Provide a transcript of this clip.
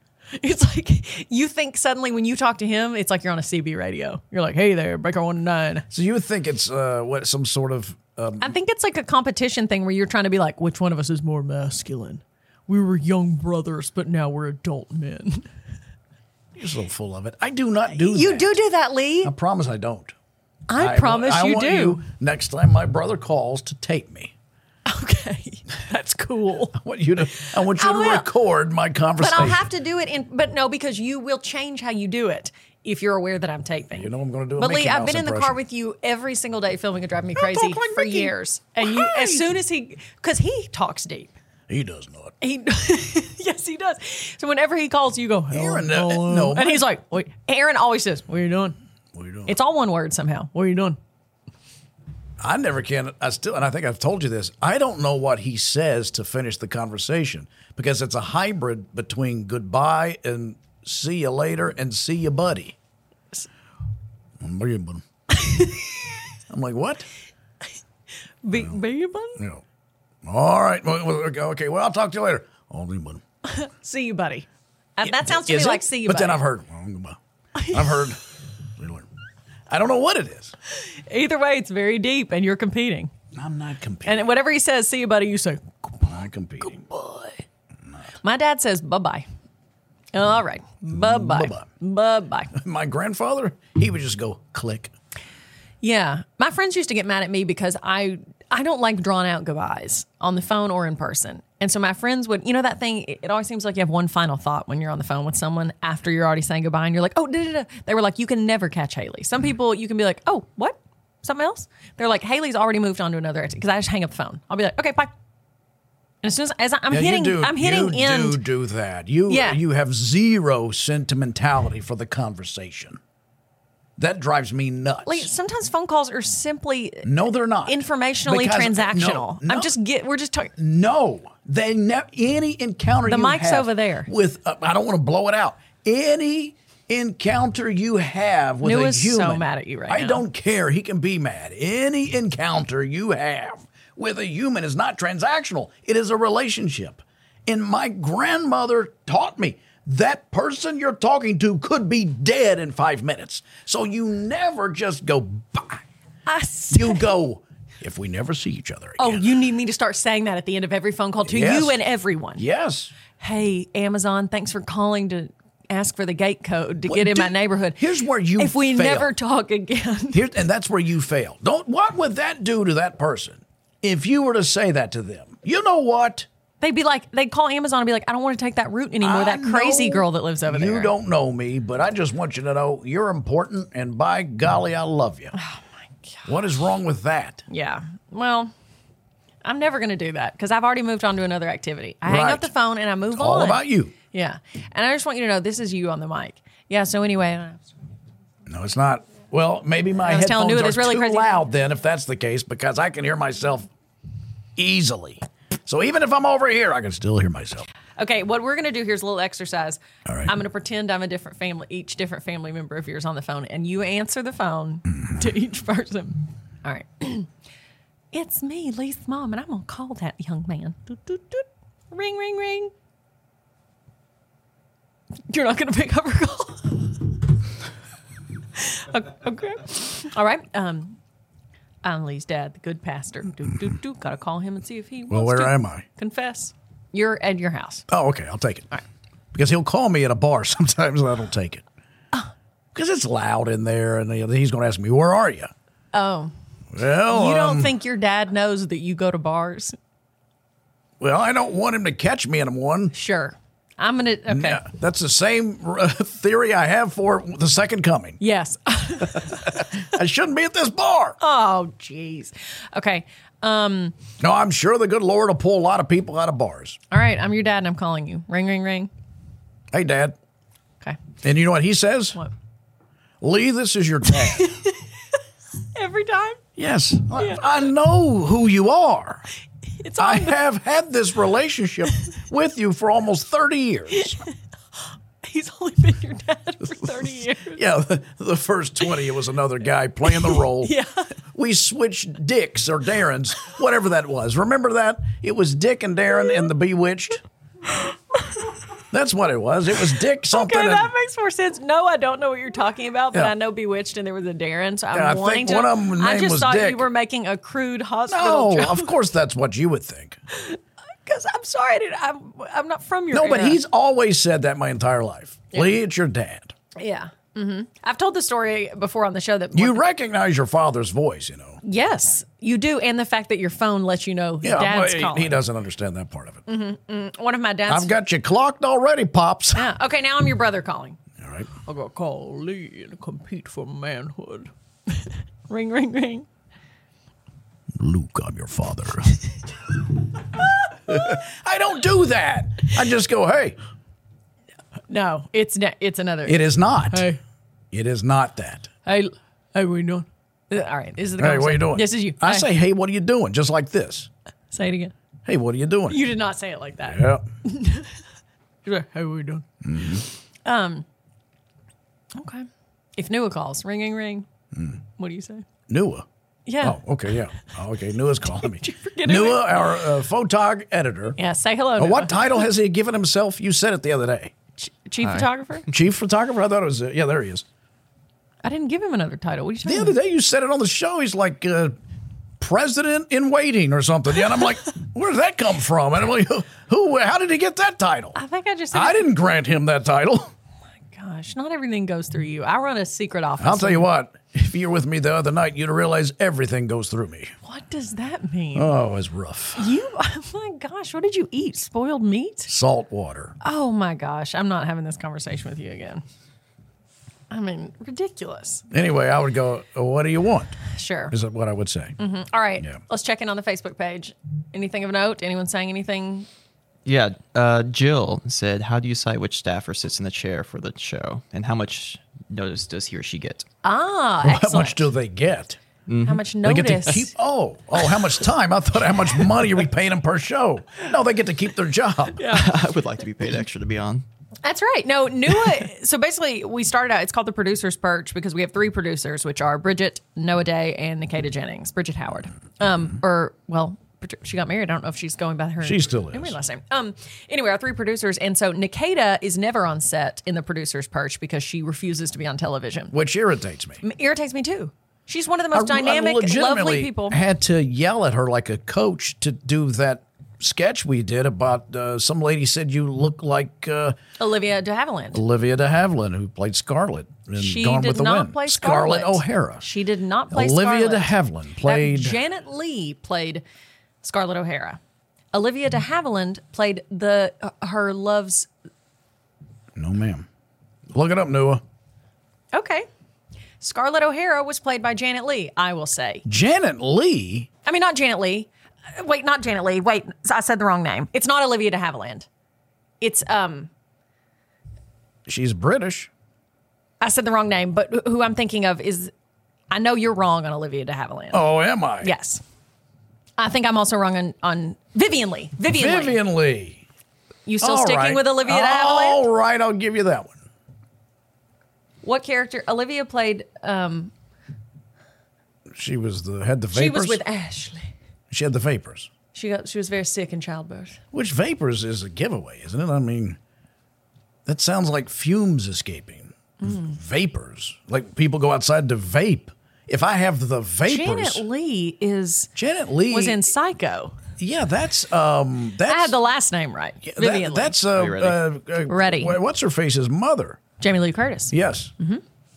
It's like you think suddenly when you talk to him, it's like you're on a CB radio. You're like, hey there, Breaker 109. so you think it's uh, what some sort of um, I think it's like a competition thing where you're trying to be like, which one of us is more masculine? We were young brothers, but now we're adult men. you're so full of it. I do not do. You that. do do that, Lee. I promise I don't. I, will- promise I you want do. You next time my brother calls to tape me. Okay. That's cool. I want you to. I want you I to will. record my But conversation. I'll have to do it in. But no, because you will change how you do it if you're aware that I'm taping. You know I'm gonna do a But Mickey Lee, I've Mouse been in the impression. car with you every single day filming and driving me crazy talk like for Mickey. years. And you, as Hi. soon as he, because he talks deep. he does not. He, yes, he does. So whenever he calls, you go, Aaron, Aaron, uh, no, and my- he's like, wait. Aaron always says, "What are you doing?" What are you doing? It's all one word somehow. What are you doing? I never can. I still, and I think I've told you this. I don't know what he says to finish the conversation because it's a hybrid between goodbye and see you later and see you, buddy. I'm like, "Buddy." I'm like, what? Be, be a buddy? You know, all right. well, well, Okay, okay, well, I'll talk to you later. I'll be buddy. See you, buddy. Uh, that sounds to me Is it? like see you, But buddy. then I've heard, "Well, goodbye." I've heard, "See you later." I don't know what it is. Either way, it's very deep, and you're competing. I'm not competing. And whatever he says, see you, buddy. You say, I'm not competing. My dad says bye bye. All right. Bye bye. Bye bye. My grandfather, he would just go click. Yeah. My friends used to get mad at me because I I don't like drawn out goodbyes on the phone or in person. And so my friends would, you know, that thing, it it always seems like you have one final thought when you're on the phone with someone after you're already saying goodbye and you're like, oh, da, da, da. They were like, you can never catch Haley. Some people, you can be like, oh, what? Something else? They're like, Haley's already moved on to another because I just hang up the phone. I'll be like, okay, bye. And as soon as, as I- I'm Yeah, hitting, you do, I'm hitting you end. do do that. You Yeah. you have zero sentimentality for the conversation. That drives me nuts. Like, sometimes phone calls are simply no, they're not informationally Because- transactional. uh, No, no, I'm just get we're just talking. no. They never any encounter. The you mic's have over there. With uh, I don't want to blow it out. Any encounter you have with a Nua's so human, mad at you right I now. don't care. He can be mad. Any encounter you have with a human is not transactional. It is a relationship. And my grandmother taught me that person you're talking to could be dead in five minutes. So you never just go bye. I s- You go. If we never see each other again. oh, you need me to start saying that at the end of every phone call to Yes. you and everyone. yes. Hey, Amazon, thanks for calling to ask for the gate code to Well, get in my dude, neighborhood. here's where you if we fail. never talk again. Here, and that's where you fail. Don't. What would that do to that person if you were to say that to them? You know what? They'd be like, they'd call Amazon and be like, I don't want to take that route anymore. that I crazy know girl that lives over there. You don't know me, but I just want you to know you're important, and by golly, I love you. Oh, What is wrong with that? Yeah. Well, I'm never going to do that because I've already moved on to another activity. I hang Right. up the phone and I move on. All about you. Yeah. And I just want you to know this is you on the mic. Yeah. So anyway, I don't- No, it's not. Well, maybe my I was telling headphones Newt, are it's really too crazy. loud then, if that's the case, because I can hear myself easily. So even if I'm over here, I can still hear myself. okay. What we're going to do here is a little exercise. All right. I'm going to pretend I'm a different family, each different family member of yours on the phone, and you answer the phone Mm-hmm. to each person. All right. it's me, Lee's mom, and I'm going to call that young man. Doot, doot, doot. Ring, ring, ring. You're not going to pick up her call. okay. All right. Um, I'm Lee's dad, the good pastor. Do, do, do. Got to call him and see if he Well, wants where to am I? confess. You're at your house. Oh, okay, I'll take it. Because he'll call me at a bar sometimes, and I don't take it. Oh. Because it's loud in there, and he's going to ask me, "Where are you?" Oh, Well, um, you don't think your dad knows that you go to bars? well, I don't want him to catch me in one. Sure. I'm gonna. Okay. Yeah, that's the same uh, theory I have for the second coming. Yes. I shouldn't be at this bar. oh, jeez. Okay. Um. No, I'm sure the good Lord will pull a lot of people out of bars. All right. I'm your dad, and I'm calling you. Ring, ring, ring. Hey, Dad. Okay. And you know what he says? What? Lee, this is your dad. Every time. yes. I, I know who you are. It's I on. have had this relationship with you for almost 30 years. he's only been your dad for 30 years. Yeah, the, the first 20, it was another guy playing the role. Yeah. We switched dicks or Darrens, whatever that was. Remember that? It was Dick and Darren in The Bewitched. That's what it was. It was Dick something. Okay, and- that makes more sense. No, I don't know what you're talking about, but Yeah. I know Bewitched and there was a Darren, so I'm Yeah, I think wanting to. one of 'em I name just was thought you Dick. were making a crude hospital no, joke. Oh, of course that's what you would think. Because I'm sorry, I didn't- I'm, I'm not from your. No, but era. he's always said that my entire life. Lee, it's your dad. Yeah. hmm I've told the story before on the show that You recognize your father's voice, you know. yes, you do, and the fact that your phone lets you know Yeah, dad's well, he, calling. he doesn't understand that part of it. One of my dad's. I've got you clocked already, pops. Yeah. Okay, now I'm your brother calling. All right. I got to call Lee and compete for manhood. ring, ring, ring. Luke, I'm your father. I don't do that. I just go, hey, No, it's ne- it's another. it is not. hey, It is not that. hey, hey, what are you doing? Uh, All right, this is the. Hey, what are you conversation. doing? This is you. I Hey, say, hey, what are you doing? Just like this. say it again. Hey, what are you doing? You did not say it like that. yeah. You're like, hey, what are you doing? Um. Mm-hmm. Okay. If Nua calls, ring, ring, ring. What do you say? Nua. Yeah. Mm. Oh, okay, yeah. Oh, okay, Nua's calling me. forget her Nua, our uh, photog editor. Yeah, say hello. Uh, to What title has he given himself? You said it the other day. Ch- chief photographer? Chief photographer? I thought it was, uh, yeah, there he is. I didn't give him another title. What are you talking The other about? day you said it on the show. He's like uh, president in waiting or something. Yeah, and I'm like, where did that come from? And I'm like, who? How did he get that title? I think I just said, I didn't grant him that title. gosh, not everything goes through you. I run a secret office. I'll tell you what. If you were with me the other night, you'd realize everything goes through me. what does that mean? Oh, it's rough. you, oh my gosh, what did you eat? Spoiled meat? Salt water. Oh my gosh, I'm not having this conversation with you again. I mean, ridiculous. Anyway, I would go. "Oh, What do you want? Sure. Mm, Is what I would say. All right, Yeah. let's check in on the Facebook page. Anything of note? Anyone saying anything? Yeah, uh, Jill said, "How do you cite which staffer sits in the chair for the show, and how much notice does he or she get?" Ah, How excellent. much do they get? How much They get notice? to keep. Oh, oh, how much time? I thought how much money are we paying them per show? No, they get to keep their job. I would like to be paid extra to be on. That's right. No, Nua. so basically, we started out. It's called the producers perch because we have three producers, which are Bridget, Noah Day, and Nikita Jennings. Bridget Howard. Um, or well, Bridget- she got married. I don't know if she's going by her. She still is. Anyway, last name. Um. Anyway, our three producers, and so Nikita is never on set in the producers perch because she refuses to be on television. Um, Which irritates me. Irritates me too. She's one of the most I- I dynamic, lovely legitimately people. Had to yell at her like a coach to do that sketch we did about uh, some lady said you look like uh, Olivia de Havilland. Olivia de Havilland who played Scarlet in She Gone did with the not Wind. play Scarlett Scarlet. O'Hara. She did not play Olivia Scarlet. de Havilland That played Janet Lee played Scarlett O'Hara. Olivia de Havilland played the uh, her love's. No, ma'am. Look it up, Noah. Okay. Scarlett O'Hara was played by Janet Lee, I will say. Janet Lee. I mean, not Janet Lee. Uh, Wait, not Janet Lee. Wait, I said the wrong name. It's not Olivia de Havilland. It's, um, She's British. I said the wrong name, but wh- who I'm thinking of is, I know you're wrong on Olivia de Havilland. Oh, am I? Yes. I think I'm also wrong on, on Vivian Lee. Vivian, Lee. Vivian Lee. You still All sticking right. Oh. with Olivia de Havilland? All right, I'll give you that one. What character? Olivia played, um, She was the had the vapors. she was with Ashley. She had the vapors. She got, she was very sick in childbirth. Which vapors is a giveaway, isn't it? I mean, that sounds like fumes escaping. Vapors. Like people go outside to vape. If I have the vapors, Janet Lee is Janet Lee was in Psycho. Yeah, that's um that's I had the last name right. that- Vivian Leigh. that's uh, you uh, ready? uh Ready. Mm-hmm. wha- What's her face's mother? Jamie Lee Curtis. Yes.